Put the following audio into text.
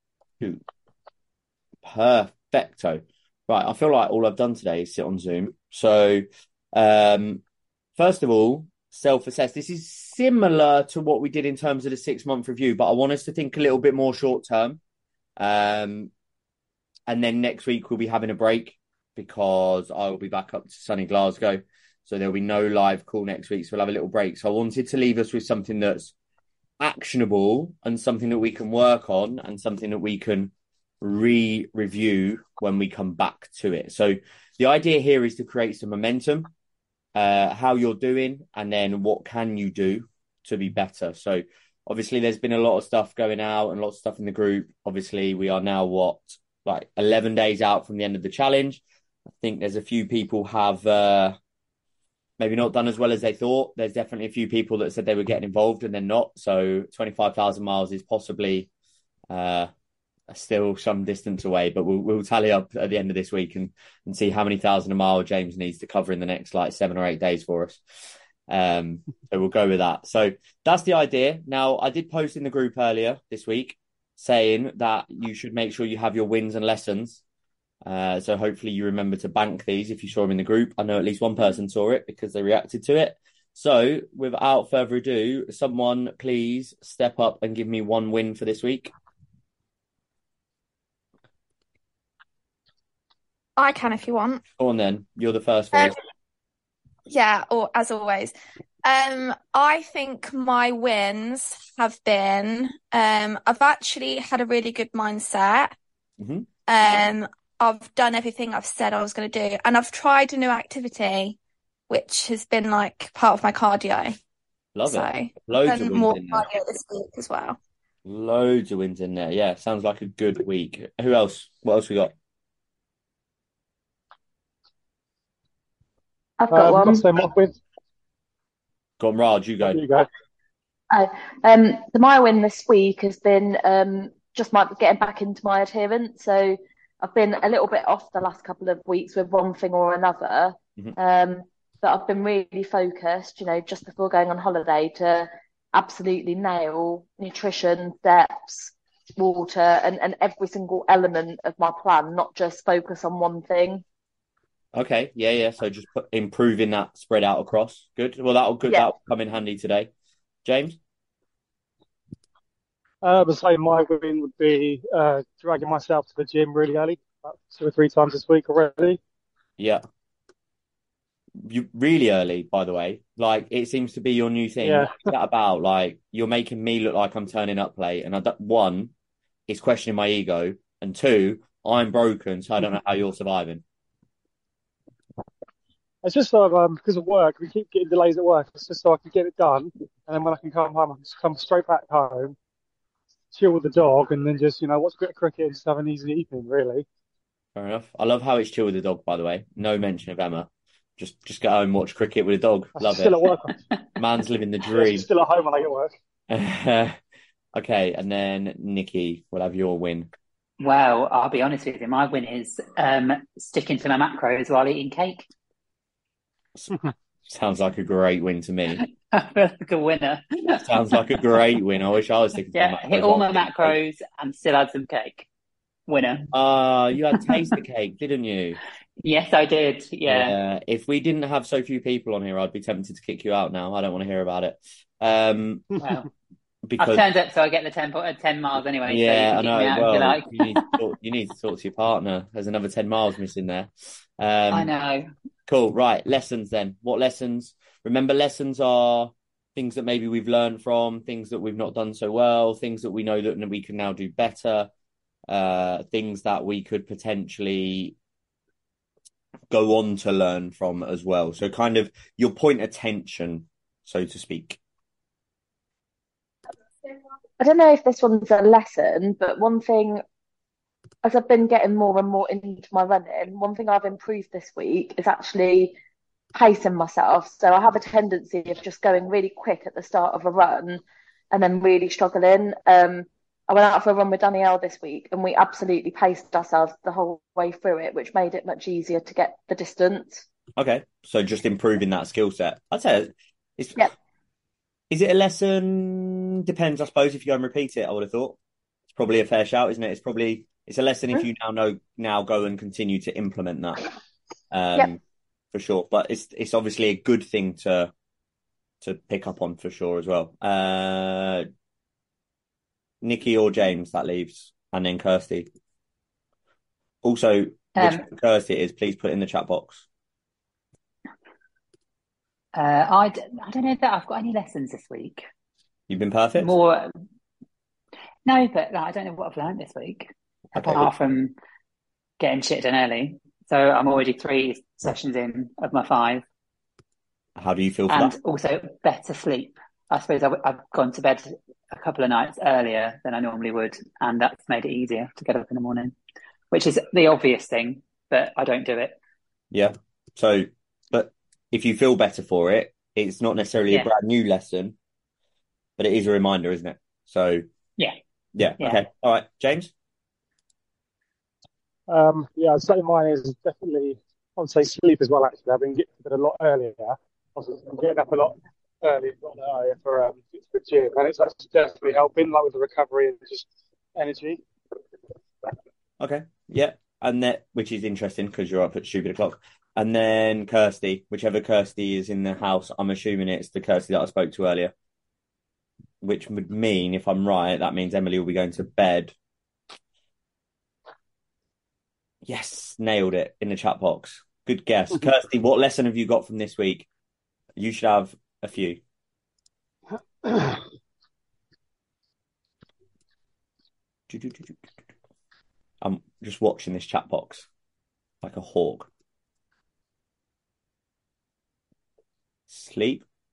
do. Perfecto. Right, I feel like all I've done today is sit on Zoom. So, um, first of all, self-assess. This is similar to what we did in terms of the six-month review, but I want us to think a little bit more short term. Um, and then next week we'll be having a break because I will be back up to sunny Glasgow. So there'll be no live call next week. So we'll have a little break. So I wanted to leave us with something that's actionable and something that we can work on and something that we can re-review when we come back to it. So the idea here is to create some momentum, uh, how you're doing, and then what can you do to be better. So obviously there's been a lot of stuff going out and lots of stuff in the group. Obviously we are now what like 11 days out from the end of the challenge. I think there's a few people have uh, maybe not done as well as they thought. There's definitely a few people that said they were getting involved and they're not. So 25,000 miles is possibly uh, still some distance away, but we'll, we'll tally up at the end of this week and, and see how many thousand a mile James needs to cover in the next like seven or eight days for us. Um, so we'll go with that. So that's the idea. Now, I did post in the group earlier this week saying that you should make sure you have your wins and lessons uh, so hopefully you remember to bank these if you saw them in the group. I know at least one person saw it because they reacted to it. So without further ado, someone please step up and give me one win for this week. I can if you want. Go on then. You're the first um, Yeah, or as always. Um, I think my wins have been um, I've actually had a really good mindset. Mm-hmm. Um, I've done everything I've said I was going to do, and I've tried a new activity, which has been like part of my cardio. Love so, it. Loads of more wins cardio this week as well. Loads of wins in there. Yeah, sounds like a good week. Who else? What else we got? I've got um, one. So my win. Go on, Raj. You go. You go. Uh, um, the my win this week has been um, just my getting back into my adherence. So I've been a little bit off the last couple of weeks with one thing or another. Mm-hmm. Um, but I've been really focused, you know, just before going on holiday to absolutely nail nutrition, steps, water, and, and every single element of my plan, not just focus on one thing. Okay, yeah, yeah. So just put, improving that spread out across. Good. Well, that'll good. Yeah. That'll come in handy today. James. Uh, the same my win would be uh, dragging myself to the gym really early, about two or three times this week already. Yeah. You really early, by the way. Like it seems to be your new thing. Yeah. What's that about? Like you're making me look like I'm turning up late, and I one, it's questioning my ego, and two, I'm broken, so I don't know how you're surviving. It's just sort of um, because of work. We keep getting delays at work. It's just so I can get it done, and then when I can come home, I can just come straight back home, chill with the dog, and then just you know watch a bit of cricket and just have an easy evening. Really. Fair enough. I love how it's chill with the dog. By the way, no mention of Emma. Just just go home and watch cricket with a dog. Love still it. Still at work. Man's living the dream. still at home when I get work. okay, and then Nikki will have your win. Well, I'll be honest with you. My win is um, sticking to my macros while eating cake. Sounds like a great win to me. I feel like a winner. Sounds like a great win. I wish I was thinking. Yeah, hit all my macros and still had some cake. Winner. Ah, uh, you had taste the cake, didn't you? Yes, I did. Yeah. yeah. If we didn't have so few people on here, I'd be tempted to kick you out now. I don't want to hear about it. Um, because I've turned up, so I get the 10, uh, 10 miles anyway. Yeah, so I know. Well, you, like. you, need talk, you, need to talk, to your partner. There's another 10 miles missing there. Um, I know. Cool. Right. Lessons then. What lessons? Remember, lessons are things that maybe we've learned from, things that we've not done so well, things that we know that we can now do better, uh, things that we could potentially go on to learn from as well. So, kind of your point attention, so to speak. I don't know if this one's a lesson, but one thing as I've been getting more and more into my running, one thing I've improved this week is actually pacing myself. So I have a tendency of just going really quick at the start of a run and then really struggling. Um, I went out for a run with Danielle this week and we absolutely paced ourselves the whole way through it, which made it much easier to get the distance. Okay. So just improving that skill set. I'd say it's, yep. Is it a lesson? Depends, I suppose. If you go and repeat it, I would have thought it's probably a fair shout, isn't it? It's probably it's a lesson if you now know now go and continue to implement that. Um, yep. for sure. But it's it's obviously a good thing to to pick up on for sure as well. Uh, Nikki or James that leaves, and then Kirsty. Also, um, which Kirsty is, please put in the chat box. Uh, I d- I don't know that I've got any lessons this week. You've been perfect. More, no, but like, I don't know what I've learned this week okay. apart from getting shit done early. So I'm already three sessions in of my five. How do you feel and that? also better sleep. I suppose i w- I've gone to bed a couple of nights earlier than I normally would, and that's made it easier to get up in the morning, which is the obvious thing, but I don't do it. Yeah. So, but if you feel better for it, it's not necessarily yeah. a brand new lesson, but it is a reminder, isn't it? So, yeah. Yeah. yeah. Okay. All right. James? Um, yeah, I'd say mine is definitely, I would say sleep as well, actually. I've been getting to bed a lot earlier. I'm getting up a lot early, not earlier for, um, for gym, and it's definitely helping, like with the recovery and just energy. Okay. Yeah. And that, which is interesting because you're up at stupid o'clock. And then Kirsty, whichever Kirsty is in the house, I'm assuming it's the Kirsty that I spoke to earlier. Which would mean, if I'm right, that means Emily will be going to bed Yes, nailed it in the chat box. Good guess. Mm-hmm. Kirsty, what lesson have you got from this week? You should have a few. I'm just watching this chat box like a hawk. Sleep.